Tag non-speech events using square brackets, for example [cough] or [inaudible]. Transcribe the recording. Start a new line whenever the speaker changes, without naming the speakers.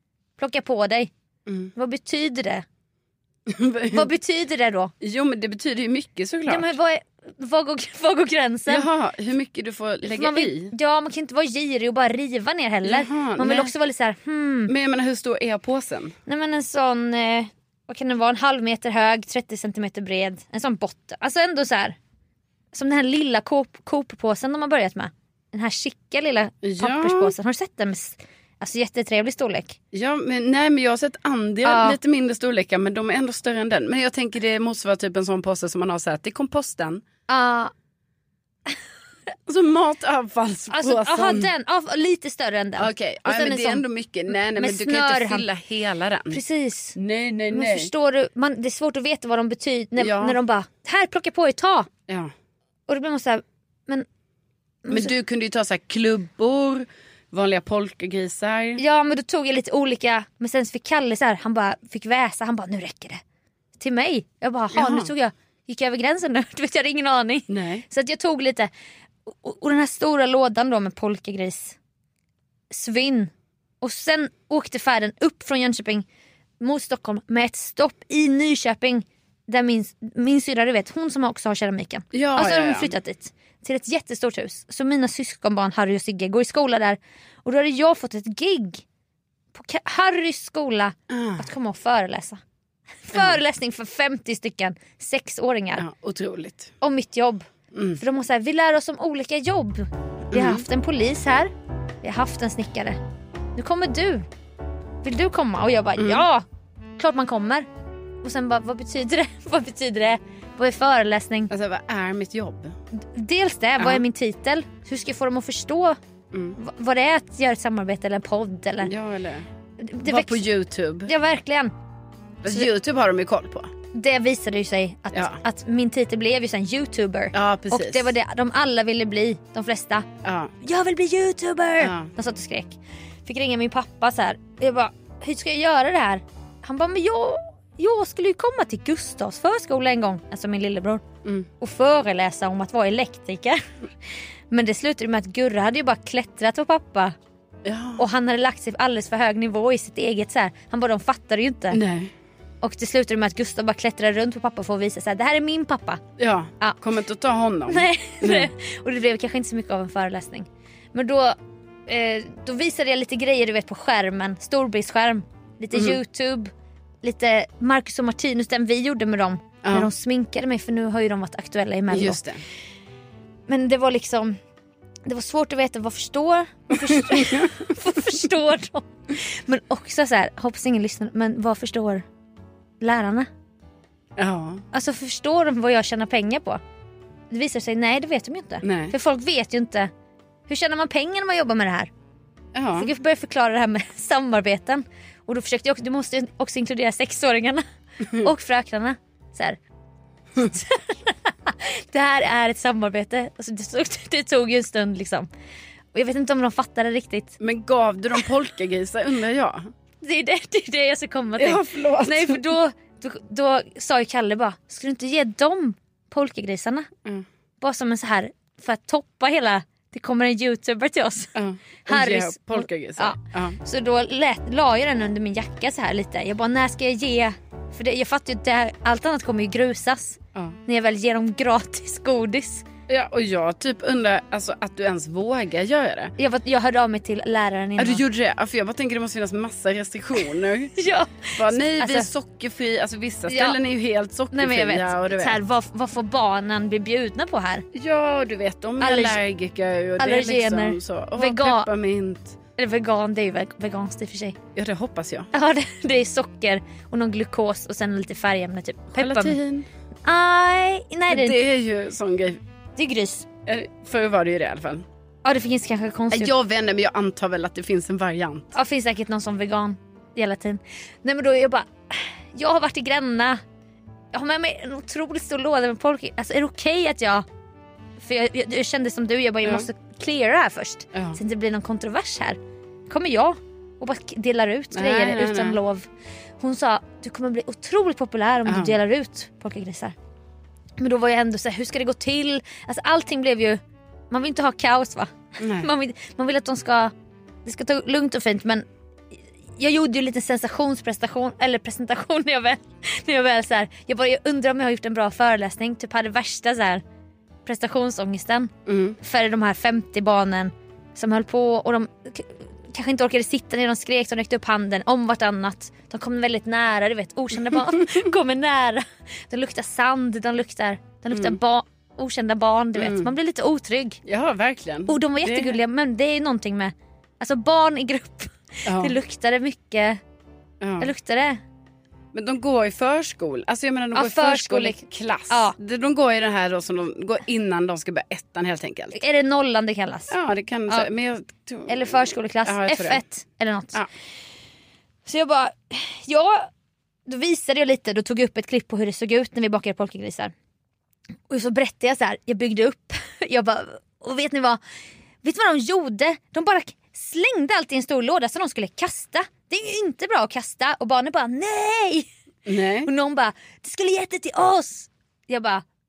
plocka på dig.
Mm.
Vad betyder det? [laughs] Vad betyder det då?
jo men det betyder ju mycket såklart.
Ja, men vad, är, vad, går, [laughs] vad går gränsen?
Jaha, hur mycket du får lägga
vill,
i.
Ja man kan inte vara girig och bara riva ner heller.
Jaha,
man vill
nej.
också vara lite såhär, hmm.
Men jag menar hur stor är påsen?
Nej men en sån, eh, vad kan den vara, en halv meter hög, 30 centimeter bred. En sån botten. Alltså ändå så här. Som den här lilla Coop- Coop-påsen de har börjat med. Den här chicka lilla
Ja.
papperspåsen. Har du sett den? Med, alltså jättetrevlig storlek.
Ja, men, nej men jag har sett andra
Ja.
lite mindre storlekar men de är ändå större än den. Men jag tänker det motsvarar typ en sån påse som man har så här till komposten.
Ja,
Alltså matavfallspåsen.
alltså aha, den, ja, lite större än den.
Okej, ja,
sen
men
en
det är ändå mycket. Nej, nej men du kan inte fylla hela den.
Precis.
Nej, nej,
Men
nej.
förstår du, man, det är svårt att veta vad de betyder när,
Ja.
när de bara, här plocka på er, ta.
Ja.
Och då blir man såhär, men
Men du kunde ju ta så här klubbor, vanliga polkagrisar.
Ja men då tog jag lite olika, men sen fick Kalle så här, han bara fick väsa, han bara nu räcker det. Till mig. Jag bara. "Ha, nu tog jag, gick jag över gränsen nu? [laughs] Du vet jag hade ingen aning.
Nej.
Så att jag tog lite, och, och den här stora lådan då med polkagris, svinn. Och sen åkte färden upp från Jönköping mot Stockholm med ett stopp i Nyköping. Där min, min syrra, du vet, hon som också har keramiken.
Ja,
alltså
ja,
de har
ja.
flyttat dit. Till ett jättestort hus. Så mina syskonbarn Harry och Sigge går i skola där. Och då hade jag fått ett gig på Harrys skola
Ah.
att komma och föreläsa. Föreläsning för 50 stycken sexåringar
Ja, otroligt.
om mitt jobb.
Mm.
För de har så här, vi lär oss om olika jobb. Vi har haft en polis här, vi har haft en snickare. Nu kommer du. Vill du komma? Och jag bara
Mm.
ja, klart man kommer. Och sen bara vad betyder det? [laughs] vad betyder det? Vad är föreläsning?
Alltså vad är mitt jobb?
Dels det, vad är min titel? Hur ska jag få dem att förstå
Mm.
vad det är att göra ett samarbete eller en podd? Eller?
Ja eller?
det
Var på Youtube.
Ja verkligen.
Fast Youtube har de ju koll på.
Det visade ju sig att,
Ja.
att min titel blev ju sen youtuber.
Ja
och det var det de alla ville bli, de flesta.
Ja.
Jag vill bli youtuber! De satt och skrek. Fick ringa min pappa så här. Jag bara, hur ska jag göra det här? Han bara, men jag, jag skulle ju komma till Gustavs förskola en gång, alltså min lillebror.
Mm.
Och föreläsa om att vara elektriker. Men det slutade med att Gurra hade ju bara klättrat på pappa. Och han hade lagt sig alldeles för hög nivå i sitt eget så här. Han bara, de fattade ju inte.
Nej.
Och det slutade med att Gustav bara klättrade runt på pappa för att visa så här, det här är min pappa.
Ja,
Ja.
kommer inte att ta honom. [laughs]
Nej.
Nej.
och det blev kanske inte så mycket av en föreläsning. Men då, eh, då visade jag lite grejer du vet på skärmen, storbildsskärm. Lite
Mhm.
youtube, lite Marcus och Martinus, den vi gjorde med dem.
Ja.
När de sminkade mig för nu har ju de varit aktuella i Mello.
Just det.
Men det var liksom det var svårt att veta vad förstår, vad förstår, [laughs] vad förstår de? Men också så här, hoppas ingen lyssnar, men vad förstår lärarna?
Ja.
Alltså förstår de vad jag tjänar pengar på? Det visar sig, nej det vet de ju inte.
Nej.
För folk vet ju inte. Hur tjänar man pengar när man jobbar med det här?
Ja.
Så jag började förklara det här med [laughs] samarbeten. Och då försökte jag också, du måste också inkludera sexåringarna [laughs] och fröknarna. Så här. [laughs] det här är ett samarbete. Alltså det, tog, det tog ju en stund liksom. Och jag vet inte om de fattade riktigt.
Men gav du dem polkagrisar undrar jag?
Det är det, det, är det jag ska komma till.
Ja, förlåt.
Nej för då, då, då sa ju Kalle bara, ska du inte ge dem polkagrisarna?
Mm.
Bara som en så här, för att toppa hela, det kommer en youtuber till oss. [laughs]
Och
Harrys-
ge polkagrisar.
Ja.
Ja.
Så då lät, la jag den under min jacka så här lite. Jag bara, när ska jag ge? För det, jag fattar ju att allt annat kommer ju grusas.
Ja.
När jag väl ger dem gratis godis.
Ja, och jag typ undrar alltså, att du ens vågar göra det.
Jag, var, jag hörde av mig till läraren
Ja,
innan.
du gjorde det? Ja, för jag bara tänker det måste finnas massa restriktioner. [laughs]
ja.
Bara, nej vi är
Alltså-
sockerfri, alltså vissa
Ja.
ställen är ju helt
Nej men jag vet.
sockerfria. du
Så
vet.
här, vad, vad får barnen bli bjudna på här?
Ja du vet de är
Allergi-
allergiker och det är
allergener,
liksom så. Oh,
vegan-
Pepparmint.
Eller vegan, det är ju ve- veganskt i och för sig.
Ja det hoppas jag.
Ja det, det är socker och någon glukos och sen lite färgämne typ.
Gelatin.
Aj, nej det,
Det,
det,
är ju sån grej.
Det är grys.
Eller, Förr var det ju det i alla fall.
Ja det finns kanske konstigt.
Jag vet inte men jag antar väl att det finns en variant.
Ja, finns säkert någon som vegan gelatin. Nej men då är jag bara, jag har varit i Gränna. Jag har med mig en otroligt stor låda med polka. Alltså är det okej att jag, för jag, jag, jag kände som du, jag bara jag
Ja.
måste cleara det här först.
Ja.
Så det inte blir någon kontrovers här. Kommer jag och bara delar ut
Nej,
grejer
nej,
utan
nej.
lov. Hon sa, du kommer bli otroligt populär om
Ja.
du delar ut polkagrisar. Men då var jag ändå så här, hur ska det gå till? Alltså allting blev ju, man vill inte ha kaos va?
Nej.
Man vill, man vill att de ska, det ska ta lugnt och fint men jag gjorde ju lite sensationsprestation, eller presentation [laughs] när jag väl, när jag väl så här, jag bara jag undrar om jag har gjort en bra föreläsning, typ hade värsta så här prestationsångesten
Mm.
för de här 50 barnen som höll på och de kanske inte orkade sitta ner, de skrek, de räckte upp handen om vartannat. De kom väldigt nära, du vet okända [laughs] barn [laughs] kommer nära. De luktar sand, de luktar, de luktar ba- okända barn, du vet. Man blir lite otrygg.
Ja verkligen.
Och de var
Det-
jättegulliga men det är någonting med Alltså barn i grupp, [laughs]
Ja.
det luktade mycket.
Ja.
Det luktade.
Men de går i förskola, alltså jag menar de
Ja,
går i
förskole-
förskoleklass.
Ja.
De går i den här då som de går innan de ska börja ettan helt enkelt.
Är det nollan det kallas?
Ja det kan
Ja.
men jag
Eller förskoleklass,
Ja, jag tror
F1
det.
eller något.
Ja.
Så jag bara, ja. Då visade jag lite, då tog jag upp ett klipp på hur det såg ut när vi bakade polkagrisar. Och så berättade jag så här, jag byggde upp. [laughs] Jag bara, och vet ni vad? Vet ni vad de gjorde? De bara slängde allt i en stor låda som de skulle kasta. Det är inte bra att kasta och barnen bara nej!
Nej.
Och någon bara, du skulle gett det till oss. Jag bara,